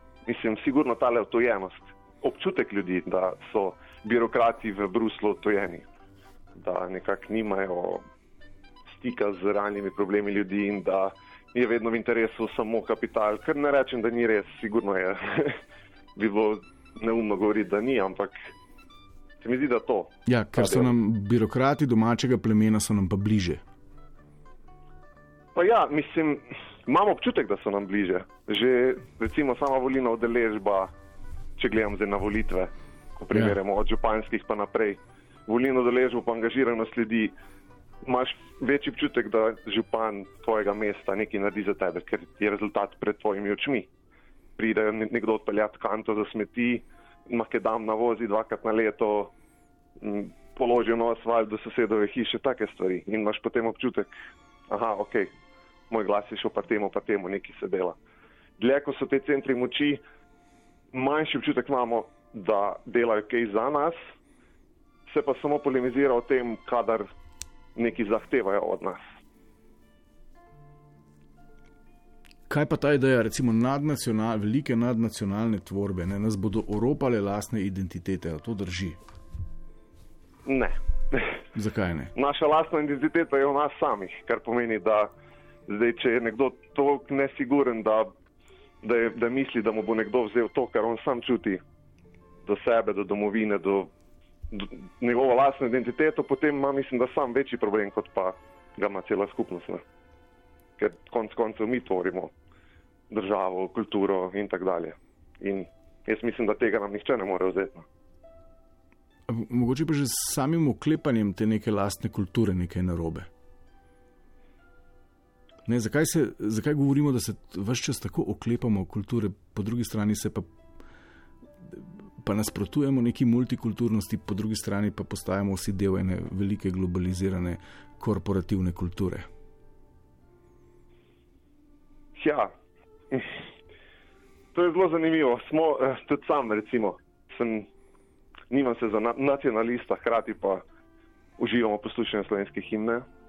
mislim, sigurno ta otojenost, občutek ljudi, da so birokrati v Bruslu otojeni, da nekako nimajo stika z realnimi problemi ljudi in da je vedno v interesu samo kapital. Ker ne rečem, da ni res, sigurno je. bi bilo neumno govoriti, da ni, ampak se mi zdi, da to. Ja, ker so del. nam birokrati domačega plemena, so nam pa bliže. Pa ja, mislim, imam občutek, da so nam bliže. Že recimo sama volilna udeležba, če gledam zdaj na volitve, ko primerjamo ja. od županskih pa naprej, volilno udeležbo pa angažiranost ljudi, imaš večji občutek, da župan tvojega mesta nekaj naredi za tebe, ker je rezultat pred tvojimi očmi. Pride ne- nekdo odpeljati kanto za smeti, makedam navozi dvakrat na leto, položijo na asfalt do sosedove hiše, take stvari. In imaš potem občutek, aha, ok, moj glas je šel pa temu, pa temu, nekaj se dela. Dlje, ko so te centri moči, manjši občutek imamo, da delajo kaj za nas, se pa samo polemizira o tem, kadar nekaj zahtevajo od nas. Kaj pa ta ideja, recimo nadnacional, velike nadnacionalne tvorbe, ne, nas bodo oropale lastne identitete, a to drži? Ne. Zakaj ne? Naša lastna identiteta je v nas samih, kar pomeni, da zdaj, če je nekdo toliko nesiguren, da, da, je, da misli, da mu bo nekdo vzel to, kar on sam čuti do sebe, do domovine, do, do njegovo lastno identiteto, potem ima, mislim, da sam večji problem, kot pa ga ima cela skupnost. Ne? Ker konec koncev mi tvorimo državo, kulturo in tako dalje. In jaz mislim, da tega nam nihče ne more vzeti. Mogoče pa že s samim oklepanjem te neke lastne kulture nekaj narobe. Ne, zakaj, se, zakaj govorimo, da se vse čas tako oklepamo kulture, po drugi strani se pa, pa nasprotujemo neki multikulturnosti, po drugi strani pa postajamo vsi del ene velike globalizirane korporativne kulture? Ja, to je zelo zanimivo. Smo, eh, tudi sam, recimo, sem, nimam se za na, nacionalista, hkrati pa uživamo poslušanje slovenskih himne,